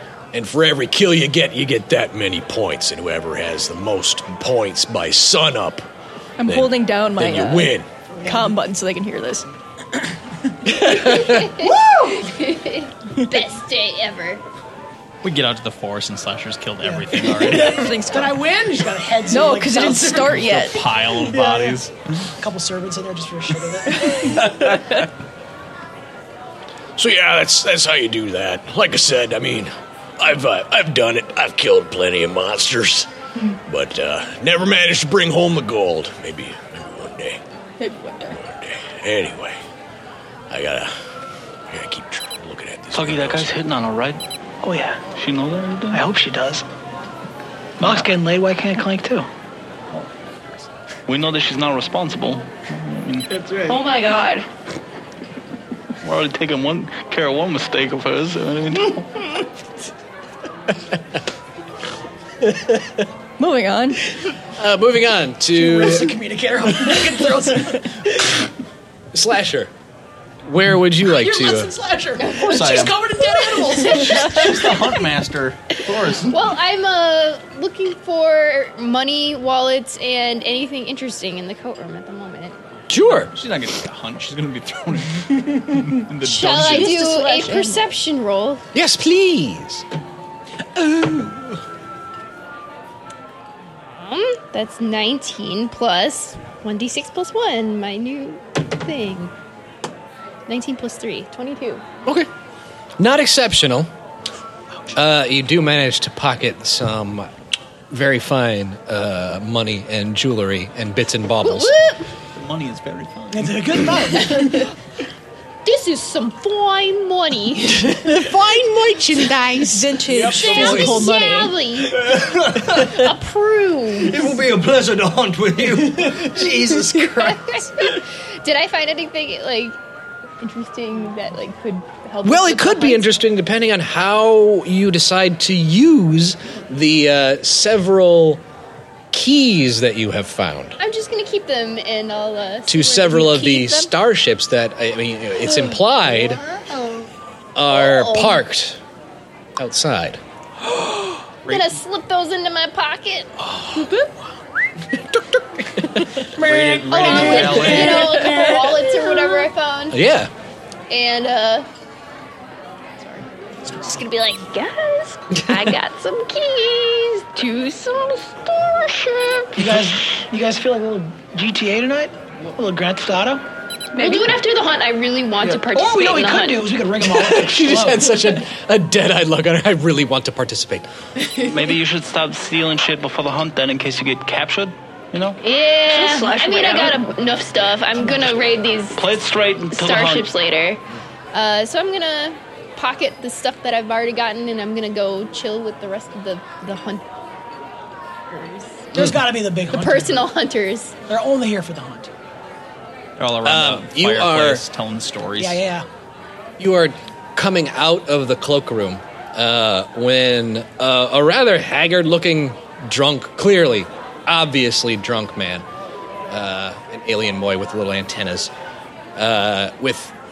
and for every kill you get, you get that many points. And whoever has the most points by sunup, I'm Then- holding down my then you uh, win. comm button so they can hear this. Woo! Best day ever. We get out to the forest and Slasher's killed everything already. Everything's Did I win? She's got a head. No, 'cause it didn't start yet. A pile of Yeah, bodies. A couple servants in there just for a shit of it. So yeah, that's that's how you do that. Like I said, I mean, I've uh, I've done it. I've killed plenty of monsters, but uh, never managed to bring home the gold. Maybe maybe one day. Maybe one day. Anyway, I gotta I gotta keep tr- looking at this. Tuggy, that guy's hitting on her, right? Oh yeah. She knows that? I hope she does. Malk's getting laid. Why can't Clank too? We know that she's not responsible. That's right. Oh my god. We're already taking one care of one mistake of hers. I mean, Moving on. Uh, moving Mm-hmm. on Where's the to communicator? Throws Slasher. Where would you like You're to? less uh, than slasher. course I She's am. covered in dead animals. she's the hunt master, of course. Well, I'm uh, looking for money, wallets, and anything interesting in the coat room at the moment. Sure. She's not gonna get a hunt. She's gonna be thrown in, in the Shall I dungeon. do a perception roll? Yes, please. Um, that's 19 plus 1d6 plus 1, my new thing. 19 plus 3, 22. Okay. Not exceptional. Uh, you do manage to pocket some very fine uh, money and jewelry and bits and baubles. Money is very fine. It's a good night. This is some fine money. Fine merchandise. Vintage physical money. Approved. It will be a pleasure to hunt with you. Jesus Christ. Did I find anything like interesting that like could help? Well, us it with could be interesting depending on how you decide to use the uh, several keys that you have found. I'm just gonna keep them, and I'll uh, see to where several you of the keep them. starships that I mean, it's implied Oh. are Uh-oh. parked outside. I'm gonna slip those into my pocket. Rated- Oh, rated and, LA. you know, a couple wallets or whatever I found. Yeah. And uh, sorry, I'm just gonna be like, guys, I got some keys to some starship. You guys, you guys feel like a little GTA tonight? A little Grand Theft Auto? We'll do it after the hunt. I really want to participate. Or Oh, we know in we the could hunt. do is we could ring them all up. she just had such a, a dead eyed look on her. I really want to participate. Maybe you should stop stealing shit before the hunt, then, in case you get captured. You know, Yeah, She'll slash I mean, right I got out. en- enough stuff. I'm gonna raid these play it straight until starships the hunt. later. Uh, so I'm gonna pocket the stuff that I've already gotten, and I'm gonna go chill with the rest of the the hunters, There's got to be the big the hunt. personal hunters. They're only here for the hunt. They're all around the Um, you fireplace, telling stories. Yeah, yeah. You are coming out of the cloakroom uh, when uh, a rather haggard looking drunk, clearly, obviously drunk man, uh, an alien boy with little antennas, uh, with